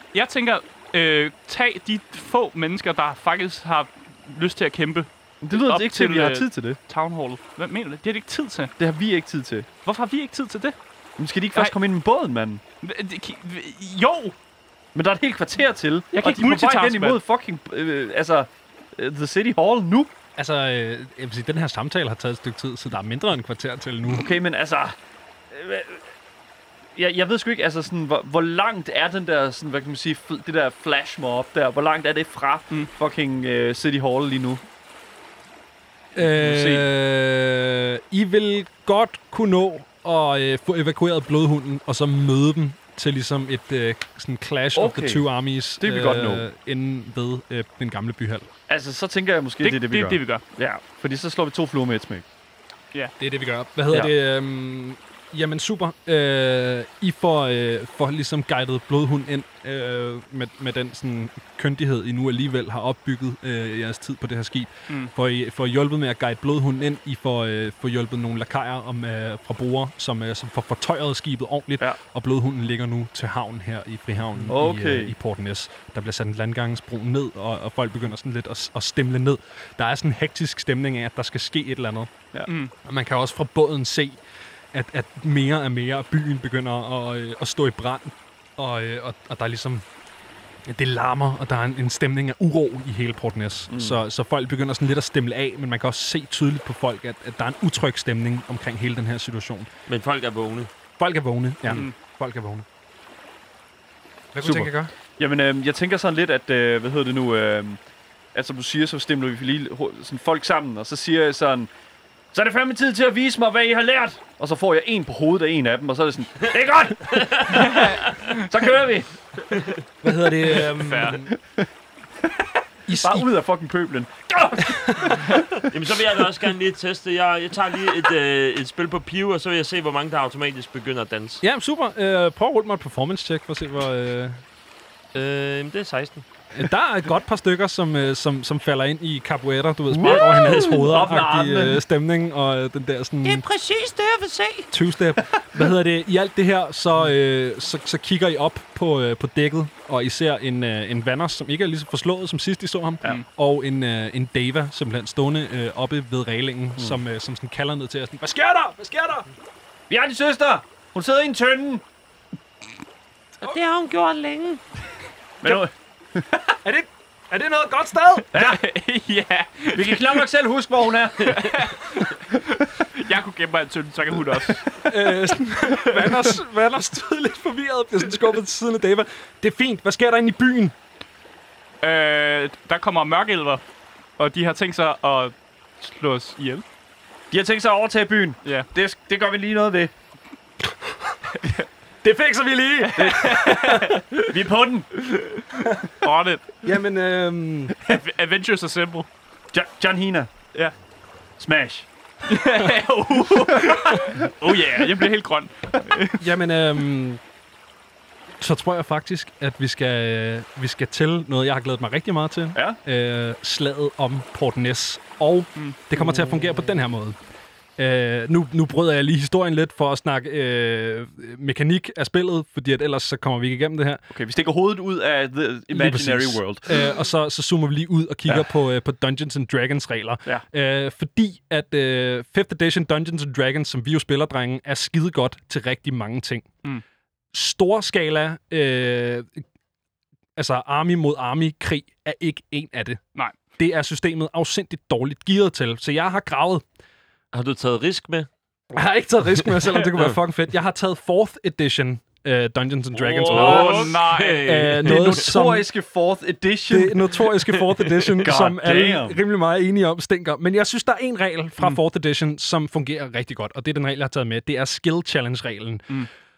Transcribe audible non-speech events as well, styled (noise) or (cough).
Jeg tænker, øh, tag de få mennesker, der faktisk har lyst til at kæmpe Det lyder altså Op ikke til, at vi til, har øh, tid til det. Town Hall. Hvad mener du? Det har de ikke tid til. Det har vi ikke tid til. Hvorfor har vi ikke tid til det? Men skal de ikke Nej. først komme ind med båden, mand? Hva- det ki- hva- Jo! Men der er et helt kvarter til. Jeg kan og ikke de er på vej multitaske, hen imod fucking... Øh, altså, øh, The City Hall nu. Altså, øh, jeg vil sige, den her samtale har taget et stykke tid, så der er mindre end en kvarter til nu. Okay, men altså... øh, øh, Jeg, jeg ved sgu ikke, altså sådan, hvor, hvor langt er den der, sådan, hvad kan man sige, fl- det der flash mob der, hvor langt er det fra Mm. fucking øh, City Hall lige nu? Øh, I vil godt kunne nå at øh, få evakueret blodhunden, og så møde dem til ligesom et øh, sådan clash okay. of the Okay. two armies. Det vil vi godt nå. Inden ved øh, den gamle byhal. Altså, så tænker jeg måske, det, det er det, vi det, gør. det, vi gør. Ja, fordi så slår vi to fluer med et smæk. Det er det, vi gør. Hvad hedder ja. det? Øhm, jamen, super. Øh, I får, øh, får ligesom guidet blodhund ind øh, med, med den sådan, køndighed, I nu alligevel har opbygget øh, jeres tid på det her skib. Mm. Mm. For I får hjulpet med at guide blodhunden ind. I får, øh, får hjulpet nogle lakajer om, øh, fra bruger, som, øh, som får fortøjet skibet ordentligt. Ja. Ja. Og blodhunden ligger nu til havn her i Frihavnen Okay. i, øh, i Port Næs. Der bliver sat en landgangsbro ned, og, og folk begynder sådan lidt at, s- at stemle ned. Der er sådan en hektisk stemning af, at der skal ske et eller andet. Og man kan også fra båden se, at, at mere og mere af byen begynder at, øh, at stå i brand. Og, øh, og, og der er ligesom... Det larmer, og der er en, en stemning af uro i hele Port Næs. Mm. Så, så folk begynder sådan lidt at stemme af, men man kan også se tydeligt på folk, at, at der er en utryg stemning omkring hele den her situation. Men folk er vågne. Folk er vågne. Ja, Mm. mm. folk er vågne. Hvad kunne Super. du tænke at gøre? Jamen, øh, jeg tænker sådan lidt, at, øh, hvad hedder det nu, øh, at som du siger, så stemmer vi lige ho- sådan folk sammen, og så siger jeg sådan, så er det fandme tid til at vise mig, hvad I har lært. Og så får jeg en på hovedet af en af dem, og så er det sådan, det er godt! (laughs) så kører vi! Hvad hedder (laughs) det? Um, I, Bare I, ud af fucking pøblen. Jamen, så vil jeg da også gerne lige teste. Jeg, jeg tager lige et, øh, et spil på Pio, og så vil jeg se, hvor mange der automatisk begynder at danse. Øh, ja, super. Uh, prøv at rulle mig et performance check for at se, hvor... Uh, Øh, men det er 16. Der er et godt par stykker, som, øh, som, som falder ind i capoeira, du ved, spark over hinandens hoveder, øh, stemning og øh, den der Det er sådan præcis det, jeg vil se. 20-step. Hvad hedder det? I alt det her, så, øh, så, så kigger I op på, øh, på dækket, og I ser en, øh, en Vanners, som ikke er lige så forslået, som sidst I så ham, ja. og en, øh, en Dava, simpelthen stående øh, oppe ved reglingen, mm. som, øh, som sådan kalder ned til jer. Sådan, Hvad sker der? Hvad sker der? Vi har din søster! Hun sidder i en tønde! Og det har hun gjort længe. Men nu, Er det, er det noget godt (laughs) sted? ja, vi kan knap nok selv huske, hvor hun er. jeg kunne gemme mig en tynde, så kan (laughs) hun også. Øh, sådan, (laughs) Vanders, Vanders stod lidt forvirret og bliver sådan skubbet til siden af Dava. Det er fint. Hvad sker der inde i byen? øh, der kommer mørkelver, og de har tænkt sig at slå os ihjel. De har tænkt sig at overtage byen. Ja. Det, det gør vi lige noget ved. Det fikser vi lige. Vi er på den. On it. Jamen, øhm, Adventures are (laughs) simple. Jo- John Hina. Ja. Smash. (laughs) Uh. Oh yeah, jeg bliver helt grøn. jamen øhm, så tror jeg faktisk, at vi skal, øh, vi skal til noget, jeg har glædet mig rigtig meget til. Ja. Øh, slaget om Port Ness. Og mm. det kommer til at fungere på den her måde. Øh, nu, nu bryder jeg lige historien lidt for at snakke øh, mekanik af spillet, fordi at ellers så kommer vi ikke igennem det her. Okay, vi stikker hovedet ud af The Imaginary World. Øh, og så, så zoomer vi lige ud og kigger ja. på, øh, på Dungeons and Dragons regler. Ja. Øh, fordi at øh, 5th edition Dungeons and Dragons, som vi jo spiller, drenge, er skide godt til rigtig mange ting. Mm. Storskala, øh, altså army mod army krig, er ikke en af det. Nej. Det er systemet afsindigt dårligt gearet til. Så jeg har gravet Har du taget risk med? jeg har ikke taget risk med, selvom det kunne være fucking fedt. Jeg har taget 4th edition uh, Dungeons and Dragons med. Åh oh, (laughs) nej. Øh, Det noget, som notoriske 4th edition. det notoriske 4th edition, God som alle damn. rimelig meget enige om stinker. Men jeg synes, der er en regel fra 4th edition, som fungerer rigtig godt, og det er den regel, jeg har taget med. Det er skill challenge-reglen. Mm.